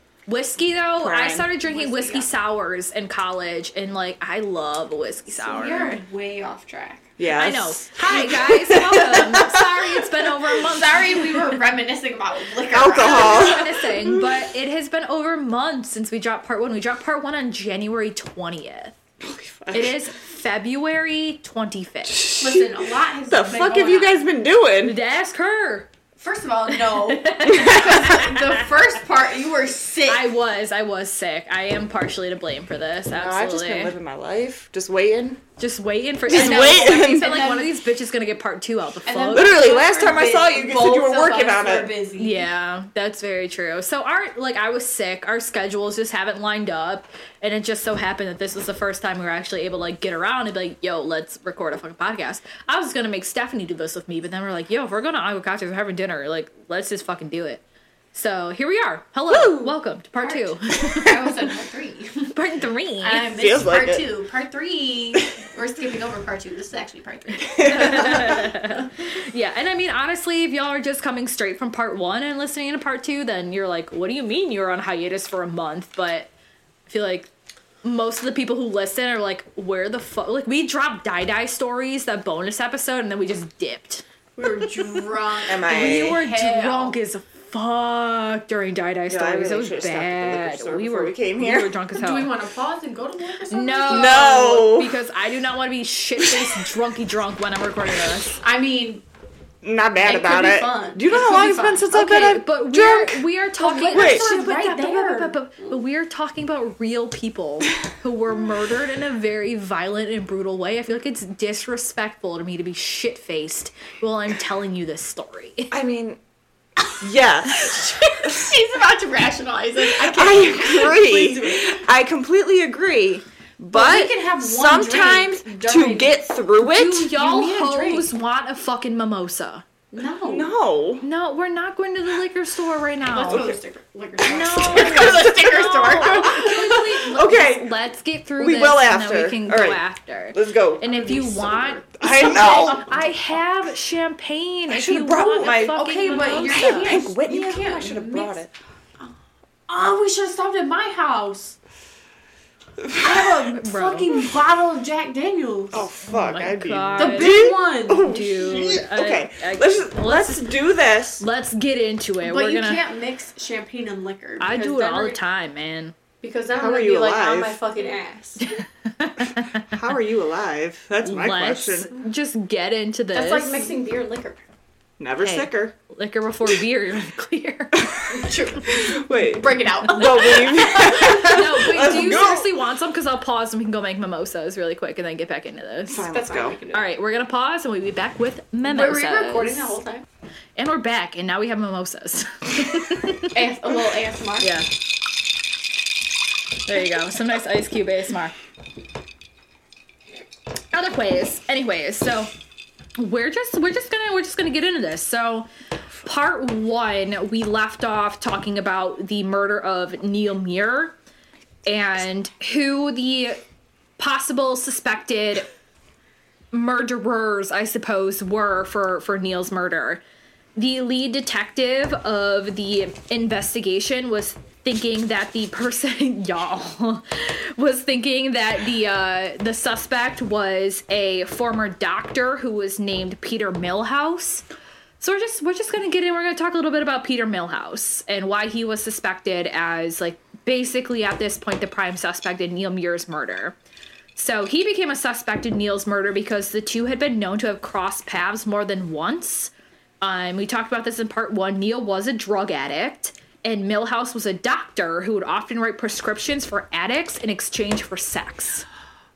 Whiskey though, I started drinking Whiskey, whiskey yeah. sours in college, and like I love a whiskey sour. We are way off track. Yeah, I know. Hi guys, welcome. Sorry, it's been over a month. Sorry, we were reminiscing about liquor. Alcohol. Reminiscing, but it has been over months since we dropped part one. We dropped part one on January twentieth. It is February twenty fifth. Listen, a lot has the been fuck going have you on. guys been doing? Ask her. First of all, no. because the first part, you were sick. I was, I was sick. I am partially to blame for this. No, Absolutely. I've just been living my life, just waiting. Just waiting for. Just I know, waiting. Stephanie And like then- one of these bitches gonna get part two out the And. Literally, last were time I saw you, you said you were working on it. Busy. Yeah, that's very true. So our like I was sick. Our schedules just haven't lined up, and it just so happened that this was the first time we were actually able to like get around and be like, "Yo, let's record a fucking podcast." I was gonna make Stephanie do this with me, but then we're like, "Yo, if we're going to Aguacates, we're having dinner. Like, let's just fucking do it." So here we are. Hello, Woo! welcome to part two, I was on part three. part three. Um, I missed Feels like part it. two. Part three. We're skipping over part two. This is actually part three. Yeah, and I mean honestly, if y'all are just coming straight from part one and listening to part two, then you're like, what do you mean you were on hiatus for a month? But I feel like most of the people who listen are like, where the fuck? Like we dropped Dai Dai stories that bonus episode, and then we just dipped. We were drunk. Am I- We were hell. drunk as fuck during Dai Dai I stories. really it was should've stopped at the bad. We were we came We here. were drunk as hell. Do we want to pause and go to work or something? no, No. because I do not want to be shit faced drunky drunk when I'm recording this. I mean, Not bad It about it. fun. Do you know It how long be it's been fun. since I've Okay, been but we drunk? are we are talking. liquor Wait. store's but, right but- but- there. but- but- but we are talking about real people who were murdered in a very violent and brutal way. I feel like it's disrespectful to me to be shit faced while I'm telling you this story. I mean, yes, she's about to rationalize it. I can't. I agree. I completely agree. But, we can have one sometimes to get through Do it, y'all need hoes want a fucking mimosa? No. no. No, we're not going to the liquor store right now. Let's go to the sticker, liquor store. No. Let's go to the sticker store. Let's- Okay. let's get through We this will and then after. we can All go right. after. Let's go. And if you want, I know. I have champagne. if should've brought want my- Okay, but you're- I mimosa. had Pink Whitney. You can't I should have brought it. Oh, we should have stopped at my house. I have a Bro. fucking bottle of Jack Daniels. Oh fuck! my I'd be God. the big one. Oh, Dude, shit. Okay, I- let's let's- let's do this. Let's get into it. But We're you gonna. can't mix champagne and liquor. I do it then all the time, man. Because then How I'm gonna you be like on my fucking ass. How are you alive? That's my Let's question. just get into this. That's like mixing beer and liquor. Never Hey. sicker. liquor before beer. You're clear. True. Wait. Bring it out. But we No, wait, do you go. seriously want some? Because I'll pause and we can go make mimosas really quick and then get back into this. Fine, let's fine. go. we can do All it. right, we're gonna pause and we'll be back with mimosas. Were we recording the whole time? And we're back, and now we have mimosas. AS- a little ASMR. yeah. There you go. Some nice ice cube ASMR. Other ways. Anyways, so we're just we're just gonna we're just gonna get into this. So part one, we left off talking about the murder of Neil Muir and who the possible suspected murderers, I suppose, were for for Neil's murder. The lead detective of the investigation was thinking that the person y'all was thinking that the uh the suspect was a former doctor who was named Peter Millhouse. So we're just we're just gonna get in. We're gonna talk a little bit about Peter Millhouse and why he was suspected as like basically at this point the prime suspect in Neil Muir's murder. So he became a suspect in Neil's murder because the two had been known to have crossed paths more than once. Um, we talked about this in part one. Neil was a drug addict, and Millhouse was a doctor who would often write prescriptions for addicts in exchange for sex.